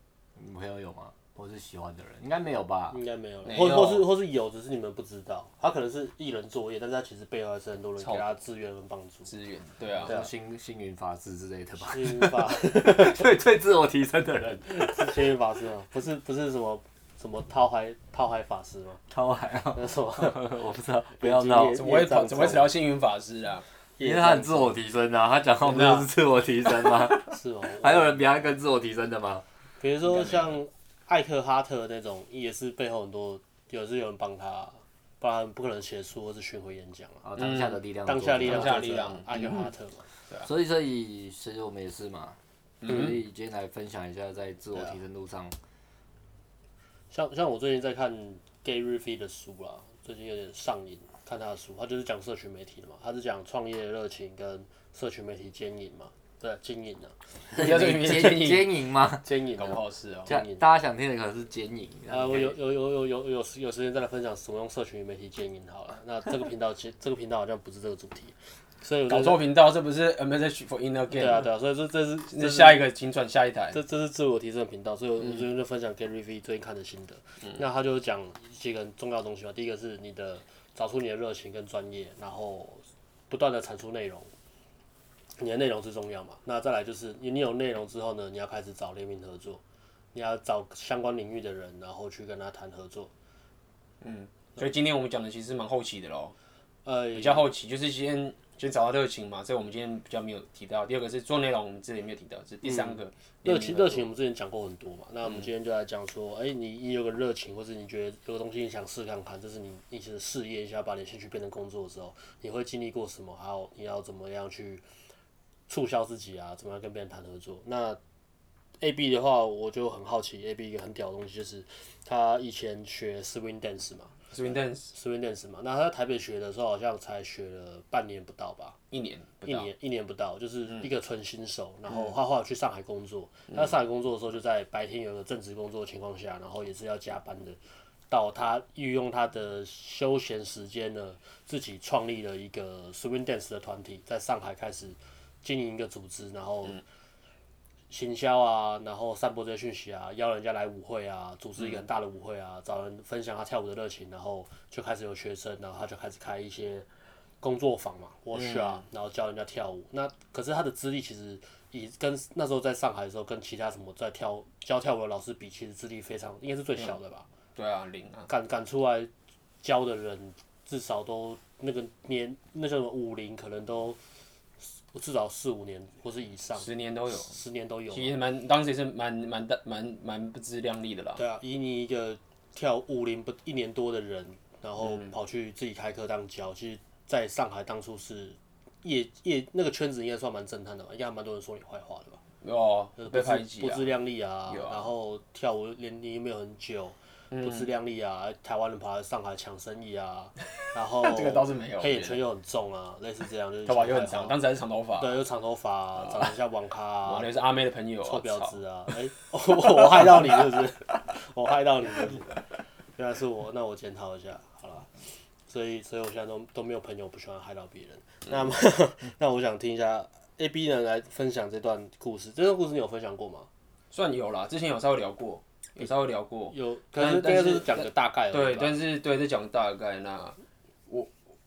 你朋友有吗？我是喜欢的人，应该没有吧？应该没有了，没或有或是或是有，只是你们不知道，他可能是一人作业，但是他其实背后还是很多人操给他资源跟帮助。资源，对啊对，啊星星云法师之类的吧？ 幸运法，对对，自我提升的人，是幸运法师吗？不是不是什么什么套海套海法师吗？超海啊！那是什么？我不知道，不要闹眼，怎睛么会业障怎么会只聊星云法师啊？ 因为他很自我提升啊，他讲话不就是自我提升吗？是哦， 还有人比他更自我提升的吗？比如说像艾克哈特那种，也是背后很多，有是有人帮他，不然不可能写书或是巡回演讲啊。啊，当下的力量，当下力量，当下力量嗯艾克哈特嘛，所以，所以其实我们也是嘛，所以今天来分享一下在自我提升路上，像像我最近在看 Gary Vee 的书啦，最近有点上瘾，看他的书，他就是讲社群媒体的嘛，他是讲创业热情跟社群媒体经营嘛，对，经营啊， 你要这个名字奸奸淫吗？经营搞不啊。好是哦。这样大家想听的可能是奸淫。啊，我有有有有有有时有时间再来分享什么用社群媒体经营好了。那这个频道其这个频道好像不是这个主题，所以我觉搞得错频道，这不是 a message for inner 对啊 game？对啊，所以这这是这这是是下一个，请转下一台。这这是自我提升的频道，所以我嗯我最近就分享 Gary V 最近看的心得。那他就讲几个很重要的东西嘛，第一个是你的找出你的热情跟专业，然后不断的产出内容，你的内容最重要嘛。那再来就是你你有内容之后呢，你要开始找联名合作，你要找相关领域的人，然后去跟他谈合作。所以今天我们讲的其实蛮后期的咯，呃，比较后期就是先先找到热情嘛，这我们今天比较没有提到。第二个是做内容，我们之前没有提到，是第三个热情，热情我们之前讲过很多嘛，那我们今天就来讲说，哎、你你有个热情，或是你觉得有个东西你想试看看，这是你你的事业一下，把你的兴趣变成工作的时候，你会经历过什么？还有你要怎么样去促销自己啊？怎么样跟别人谈合作？那 A B 的话，我就很好奇，A B 一个很屌的东西就是他以前学 swing dance 嘛 swing dance ，swing dance 嘛，那他在台北学的时候好像才学了半年不到吧。一年不一到，嗯年一年不到，就是一个纯新手。然后他后来去上海工作，他上海工作的时候就在白天有一个正职工作的情况下，然后也是要加班的。到他运用他的休闲时间呢，自己创立了一个 swing dance 的团体，在上海开始经营一个组织，然后嗯行销啊，然后散播这些讯息啊，邀人家来舞会啊，组织一个嗯很大的舞会啊，找人分享他跳舞的热情，然后就开始有学生，然后他就开始开一些工作坊嘛，workshop，、然后嗯教人家跳舞。那可是他的资历其实以跟那时候在上海的时候，跟其他什么在跳教跳舞的老师比，其实资历非常应该是最小的吧。对啊，零啊，敢敢出来教的人，至少都那个年那叫什么五零，可能都至少四五年或是以上，十年都有，十年都有。其实蛮当时也是蛮蛮大蛮蛮不自量力的啦。对啊，以你一个跳五零不一年多的人，然后嗯跑去自己开课当教，其实在上海当初是业业那个圈子应该算蛮震撼的吧，应该还蛮多人说你坏话的吧。哦就是，呃不被自排挤不啊，自量力啊，有啊嗯然后跳舞年龄又没有很久，不自量力啊，台湾人跑来上海抢生 意啊，然后这个倒是没有黑眼圈又很重啊，类似这样就是头发又很讲长，坏话，当时还是长头发，对，又长头发啊，长得像网咖啊，啊，那是阿妹的朋友啊，臭婊操子啊，哎，我我害到你是不是？我害到你是不是？原来是我，那我检讨一下，好了。所以，所以我现在都都没有朋友不喜欢害到别人。那么，嗯 那我想听一下 A B 呢来分享这段故事。这段故事你有分享过吗？算有啦，之前有稍微聊过，有稍微聊过，有，可但是但但是是讲个大概而已对，吧但是对，在讲大概那，我，